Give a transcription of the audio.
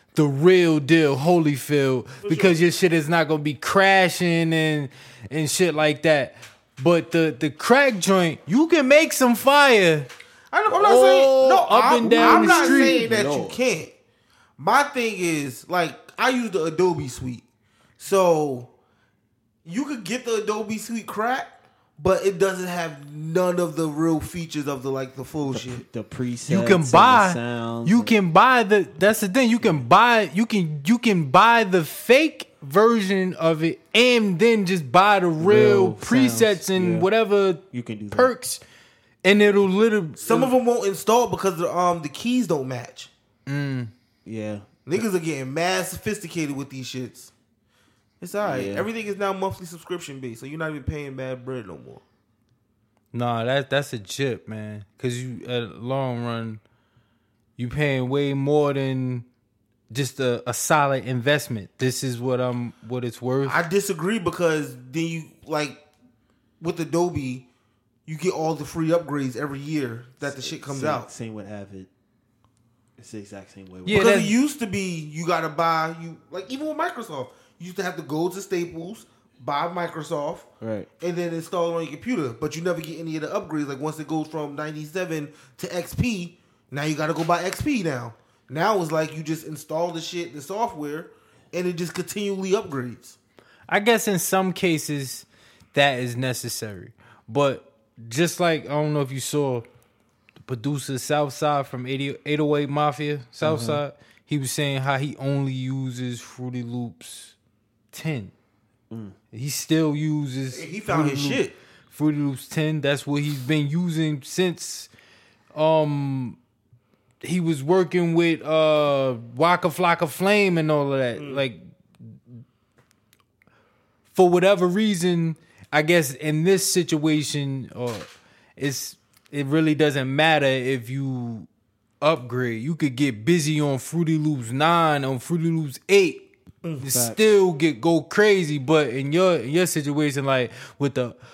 the real deal, Holyfield, because your shit is not gonna be crashing and and shit like that. But the the crack joint, you can make some fire. I know, I'm not saying no. All up I'm, and down I'm the not street. saying that you Lord. can't. My thing is like I use the Adobe Suite, so you could get the Adobe Suite crack, but it doesn't have none of the real features of the like the full shit. The presets. you can and the buy sounds you and- can buy the that's the thing you can buy you can you can buy the fake version of it and then just buy the real, Real presets sounds, and yeah. whatever You can do that. perks and it'll literally Some of them won't install because the um the keys don't match. Yeah. Niggas are getting mad sophisticated with these shits. It's alright. Yeah. Everything is now monthly subscription based, so you're not even paying bad bread no more. nah that that's a chip man because you at long run you paying way more than just a, a solid investment this is what i'm what it's worth I disagree because then you like with Adobe, you get all the free upgrades every year that the shit comes same, out. Same with Avid. It's the exact same way. with- Yeah, because it that's- used to be you gotta buy you like even with Microsoft, you used to have to go to Staples, buy Microsoft, Right. and then install it on your computer. But you never get any of the upgrades. Like once it goes from ninety seven to XP, now you gotta go buy XP now. Now it's like you just install the shit, the software, and it just continually upgrades. I guess in some cases that is necessary. But just like I don't know if you saw the producer Southside from 80 808 Mafia Southside, he was saying how he only uses Fruity Loops 10. He still uses He found his Fruity Loop- shit. Fruity Loops 10. That's what he's been using since um he was working with uh Waka Flocka Flame and all of that. Like for whatever reason, I guess in this situation or it's it really doesn't matter if you upgrade. You could get busy on Fruity Loops 9 on Fruity Loops 8 and still get go crazy, but in your in your situation like with the